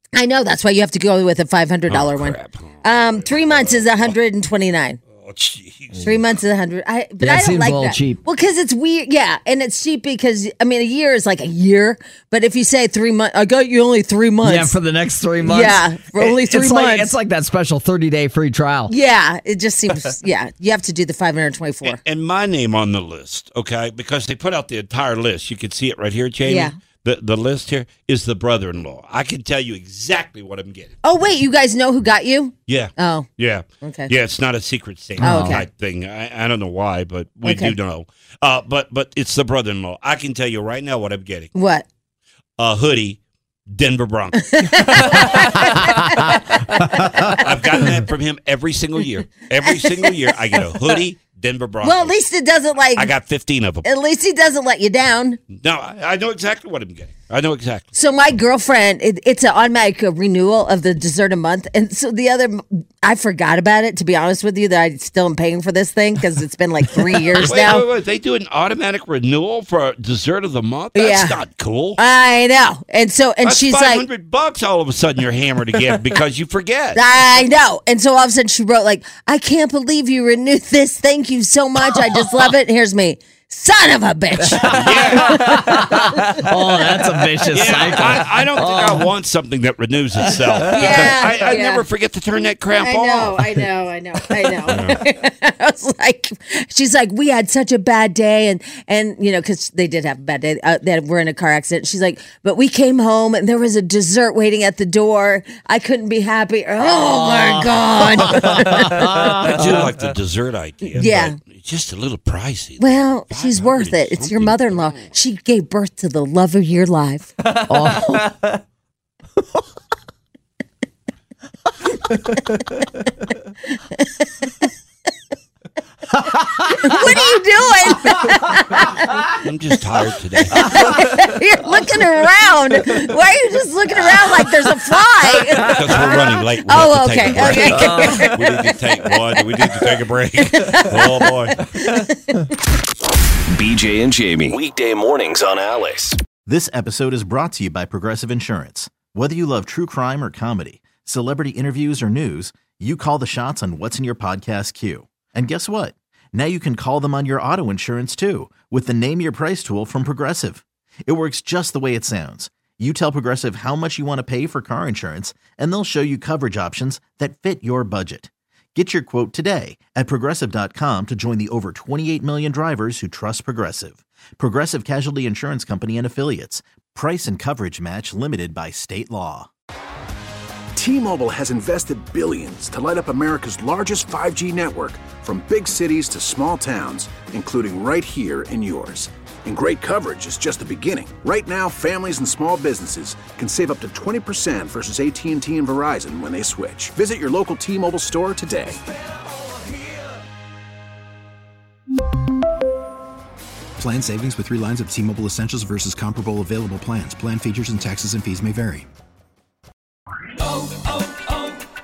I know that's why you have to go with a five hundred dollar one. Um, three months is one hundred and twenty nine. Oh, jeez. Three months is a hundred. I but Yeah, I it don't seems a like little that. cheap. Well, because it's weird. Yeah, and it's cheap because I mean a year is like a year, but if you say three months, I got you only three months. Yeah, for the next three months. Yeah, for only It- three it's Like, months. it's like that special 30 day free trial. yeah, it just seems. yeah, you have to do the five hundred twenty four. And my name on the list, okay? Because they put out the entire list. You can see it right here, Jamie. Yeah. The the list here is the brother-in-law. I can tell you exactly what I'm getting. Oh wait, you guys know who got you? Yeah. Oh, Yeah. Okay. Yeah, it's not a secret Santa Oh, okay. type thing. I, I don't know why, but we Okay. do know. Uh, but but it's the brother-in-law. I can tell you right now what I'm getting. what? a hoodie, Denver Broncos. I've gotten that from him every single year. Every single year, I get a hoodie, Denver Broncos. Well, at least it doesn't like. I got 15 of them. at least he doesn't let you down. No, I, I know exactly what I'm getting. I know exactly. So my girlfriend, it, it's an automatic uh, renewal of the dessert a month, and so the other, m- I forgot about it. To be honest with you, that I still am paying for this thing because it's been like three years Wait, now. wait, wait. They do an automatic renewal for dessert of the month? That's Yeah. not cool. I know, and so and That's she's like, 500 bucks all of a sudden you're hammered again because you forget. I know, and so all of a sudden she wrote like, I can't believe you renewed this. Thank you so much. I just love it. Here's me, son of a bitch. Oh, that's a vicious Yeah, cycle. I, I don't think I want something that renews itself. Oh. Yeah, because I, I yeah. never forget to turn that crap I off. know, I know, I know, I know. I was like, she's like, we had such a bad day, and and you know, because they did have a bad day. Uh, that we're in a car accident. She's like, but we came home and there was a dessert waiting at the door. I couldn't be happy. Oh my god. I do like the dessert idea. Uh, Yeah. but it's just a little pricey. well, she's worth it. It's your something. mother-in-law. She gave birth to the love of your life. Oh. What are I'm just tired today. you doing? You're looking around. Why are you just looking around like there's a fly? Because we're running late. We Oh, have to take okay, a break. we need to take one. We need to take a break. Oh boy. BJ and Jamie. Weekday mornings on Alice. This episode is brought to you by Progressive Insurance. Whether you love true crime or comedy, celebrity interviews or news, you call the shots on what's in your podcast queue. And guess what? Now you can call them on your auto insurance too with the Name Your Price tool from Progressive. It works just the way it sounds. You tell Progressive how much you want to pay for car insurance, and they'll show you coverage options that fit your budget. Get your quote today at progressive.com to join the over 28 million drivers who trust Progressive. Progressive Casualty Insurance Company and Affiliates. Price and coverage match limited by state law. T-Mobile has invested billions to light up America's largest 5G network from big cities to small towns, including right here in yours. And great coverage is just the beginning. Right now, families and small businesses can save up to 20% versus AT&T and Verizon when they switch. Visit your local T-Mobile store today. Plan savings with three lines of T Mobile Essentials versus comparable available plans. Plan features and taxes and fees may vary.